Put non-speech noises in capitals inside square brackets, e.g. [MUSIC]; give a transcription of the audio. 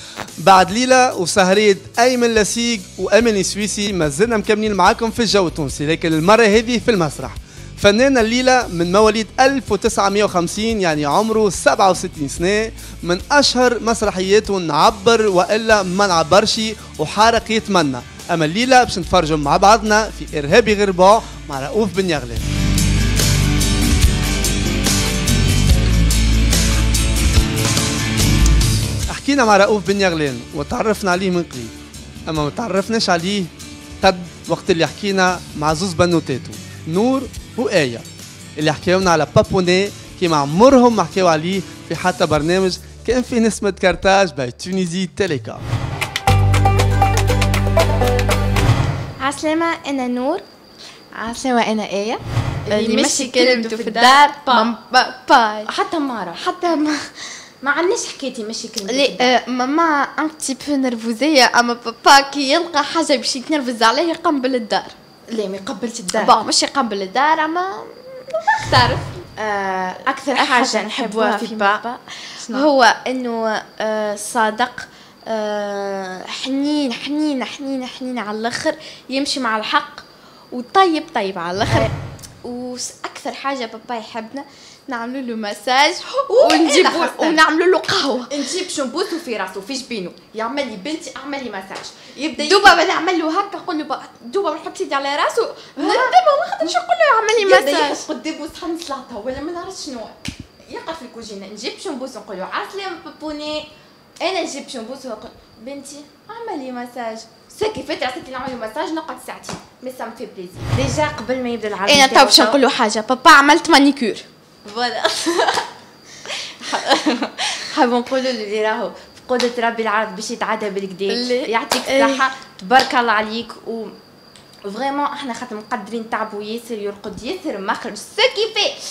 بعد ليلة وسهرية أيمن لاسيق وأمين سويسي ما زلنا مكملين معاكم في الجو التونسي. لكن المرة هذه في المسرح. فنان الليلة من مواليد 1950 يعني عمره 67 سنة من أشهر مسرحياته نعبر وإلا ما نعبرش وحارق يتمنى. أما الليلة باش نتفرجوا مع بعضنا في إرهابي غرباء مع رؤوف بن يغلب حكينا مع رؤوف بن يغلان وتعرفنا عليه من قريب. أما ما تعرفناش عليه قد وقت اللي حكينا مع زوز بنوتاتو نور وآية اللي حكيونا على بابوني كيما عمرهم ما حكيو عليه في حتى برنامج كان فيه نسمة كارتاج باي تونيزي تيليكا. عسلامة أنا نور. عسلامة أنا آية. اللي مشي كلمته في الدار با باي. حتى مرة. حتى ما ما عندناش حكايتي في لي الدار آه، ماما ان بتي بو نرفوزية اما بابا كي يلقى حاجة باش يتنرفز عليه يقبل الدار. لا ما قبلت الدار. بون مش يقبل الدار أما تعرف آه، أكثر حاجة نحبوها في بابا هو إنه آه، صادق آه، حنين حنين حنين حنين على الآخر يمشي مع الحق وطيب طيب على الآخر. وأكثر حاجة بابا يحبنا نعملوا له مساج ونجيب إلا خاصة. ونعملوا له قهوة. نجيب شنبوسو في راسه في جبينه. يعمل لي بنتي أعمل لي مساج يبدأ دوبا ما نعمل له هكا نقول له بقى دوبا نحط ايدي على راسه. ندم ما نقدرش نقول له يعمل لي يبدأ مساج يحط قدامه صحن سلطه ولا ما نعرفش شنو. يقعد في الكوجينة. نجيب شنبوسو نقول له عسلامة بابوني أنا نجيب شنبوسو ونقول بنتي اعمل لي مساج ساكي فترة ساكي نعمل له مساج نقعد ساعتين. مي سا في بليزير ديجا قبل ما يبدأ العرض أنا تو باش نقول له حاجة؟ بابا عملت مانيكير فوالا [LAUGHS] حاب نقولوا اللي راهو في قدرة ربي العرض باش يتعدى بالكدا يعطيك إيه. الصحة. تبارك الله عليك. و فريمون إحنا خاطر مقدرين تعبوا ياسر يرقد ياسر مخرج سو كيفي